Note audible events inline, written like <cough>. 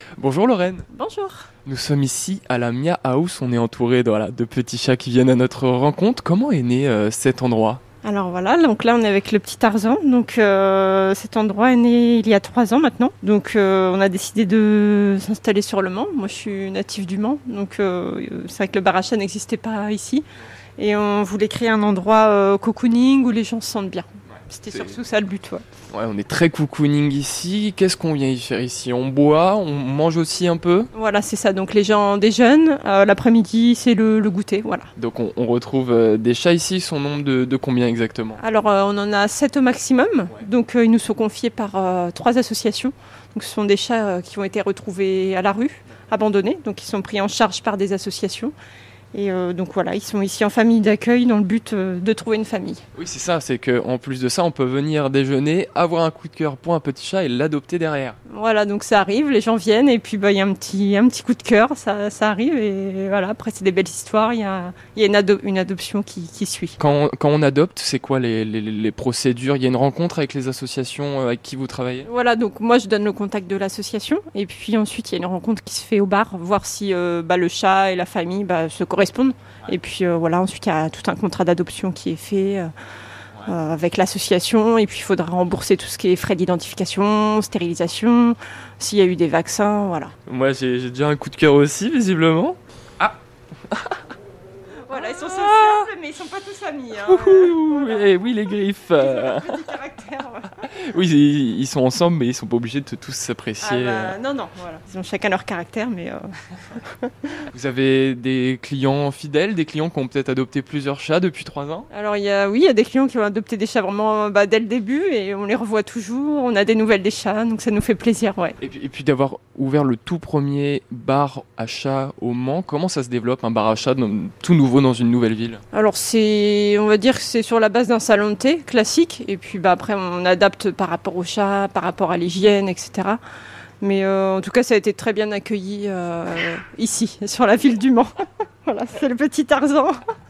Bonjour Lorraine. Bonjour. Nous sommes ici à la Mia House. On est entouré de, voilà, de petits chats qui viennent à notre rencontre. Comment est né euh, cet endroit? Alors voilà, donc là on est avec le petit Tarzan. Donc euh, cet endroit est né il y a trois ans maintenant. Donc euh, on a décidé de s'installer sur le Mans. Moi je suis native du Mans, donc euh, c'est vrai que le barachat n'existait pas ici. Et on voulait créer un endroit cocooning où les gens se sentent bien. C'était surtout ça le but. Ouais. Ouais, on est très cocooning ici. Qu'est-ce qu'on vient y faire ici? On boit, on mange aussi un peu? Voilà, c'est ça. Donc les gens déjeunent. euh, L'après-midi, c'est le, le goûter. Voilà. Donc on, on retrouve euh, des chats ici. Son nombre de, de combien exactement? Alors, euh, on en a sept au maximum. Donc, euh, ils nous sont confiés par trois associations. Donc, ce sont des chats qui ont été retrouvés à la rue, abandonnés. Donc, ils sont pris en charge par des associations. Et euh, donc, voilà, ils sont ici en famille d'accueil dans le but euh, de trouver une famille. Oui, c'est ça. C'est que en plus de ça, on peut venir déjeuner, avoir un coup de cœur pour un petit chat et l'adopter derrière. Voilà, donc ça arrive, les gens viennent et puis bah, il y a un petit, un petit coup de cœur, ça, ça arrive. Et voilà, après, c'est des belles histoires. Il y a, y a une, ado- une adoption qui, qui suit. Quand, on- quand on adopte, c'est quoi les, les- les procédures? Il y a une rencontre avec les associations euh, avec qui vous travaillez? Voilà, donc moi je donne le contact de l'association et puis ensuite il y a une rencontre qui se fait au bar, voir si euh, bah, le chat et la famille bah, se correspondent. Et puis euh, voilà, ensuite il y a tout un contrat d'adoption qui est fait euh, euh, avec l'association et puis il faudra rembourser tout ce qui est frais d'identification, stérilisation, s'il y a eu des vaccins, voilà. Moi, j'ai j'ai déjà un coup de cœur aussi, visiblement. <laughs> Voilà, ils sont sociables mais ils sont pas tous amis. hein. Ouh, eh oui, les griffes. Petit caractère. voilà. <laughs> Oui, ils, ils sont ensemble, mais ils sont pas obligés de tous s'apprécier. Ah bah, non, non, voilà. Ils ont chacun leur caractère, mais euh, <laughs> <laughs> Vous avez des clients fidèles, des clients qui ont peut-être adopté plusieurs chats depuis trois ans? Alors il y a, oui, il y a des clients qui ont adopté des chats vraiment bah, dès le début et on les revoit toujours. On a des nouvelles des chats, donc ça nous fait plaisir, ouais. Et puis, et puis d'avoir ouvert le tout premier bar à chat au Mans, comment ça se développe un bar à chat dans- tout nouveau dans une nouvelle ville? Alors c'est, on va dire que c'est sur la base d'un salon de thé classique et puis bah, après on adapte par rapport au chat, par rapport à l'hygiène, etc. Mais euh, en tout cas ça a été très bien accueilli euh, ici, <laughs> sur la ville du Mans. <laughs> voilà, c'est le petit Tarzan. <laughs>